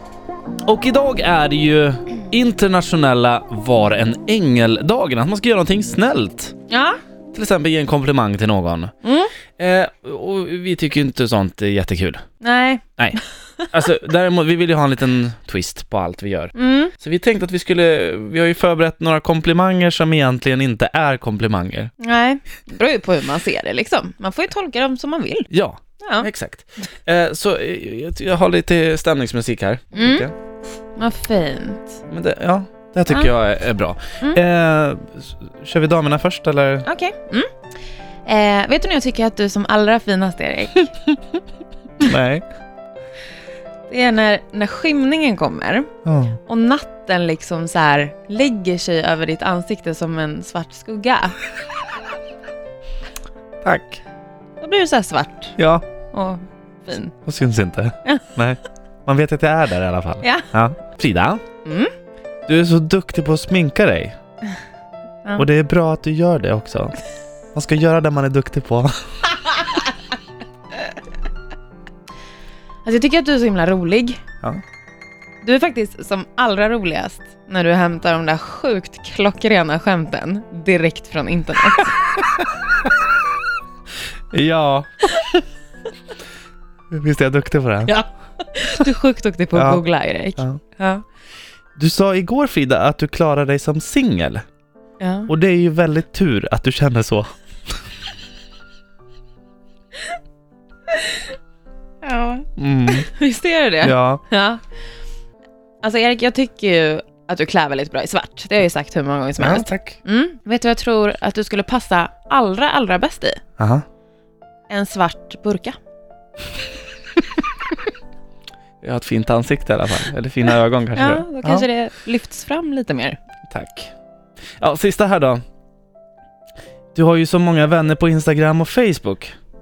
Och idag är det ju internationella Var en ängel-dagen, att man ska göra någonting snällt. Ja. Till exempel ge en komplimang till någon. Mm. Eh, och vi tycker ju inte sånt är jättekul. Nej. Alltså däremot, vi vill ju ha en liten twist på allt vi gör. Mm. Så vi tänkte att vi skulle, vi har ju förberett några komplimanger som egentligen inte är komplimanger. Nej. Det beror ju på hur man ser det liksom. Man får ju tolka dem som man vill. Ja, Ja. exakt. Eh, så eh, jag, jag har lite stämningsmusik här. Mm. tycker jag. Vad fint. Men det, ja, det här tycker Ja. jag är, är bra. Mm. Eh, s- kör vi damerna först eller? Okej. Mm. Eh, vet du när jag tycker att du är som allra finast, Erik? Nej. Det är när, när skymningen kommer Ja. och natten liksom så här lägger sig över ditt ansikte som en svart skugga. Tack. Då blir du så här svart Ja, och fin. och syns inte. Nej. Man vet att jag är där i alla fall. Ja. Frida, Mm. du är så duktig på att sminka dig. Ja. Och det är bra att du gör det också. Man ska göra det man är duktig på. Alltså jag tycker att du är så himla rolig. Ja. Du är faktiskt som allra roligast när du hämtar de där sjukt klockrena skämten direkt från internet. Ja. Visst är jag duktig på det? Ja. Du är sjukt duktig på att Ja. googla, Erik. Ja. Ja. Du sa igår Frida att du klarar dig som singel. Ja. Och det är ju väldigt tur att du känner så. ja. Mm. Visst är det det? Ja. Ja. Alltså Erik, jag tycker ju att du klär väldigt bra i svart. Det har jag ju sagt hur många gånger som helst. tack. Mm. Vet du vad jag tror att du skulle passa allra, allra bäst i? Aha. En svart burka. Jag har ett fint ansikte i alla fall, eller fina ögon kanske. Ja, då kanske det lyfts fram lite mer. Tack. Ja, sista här då. Du har ju så många vänner på Instagram och Facebook,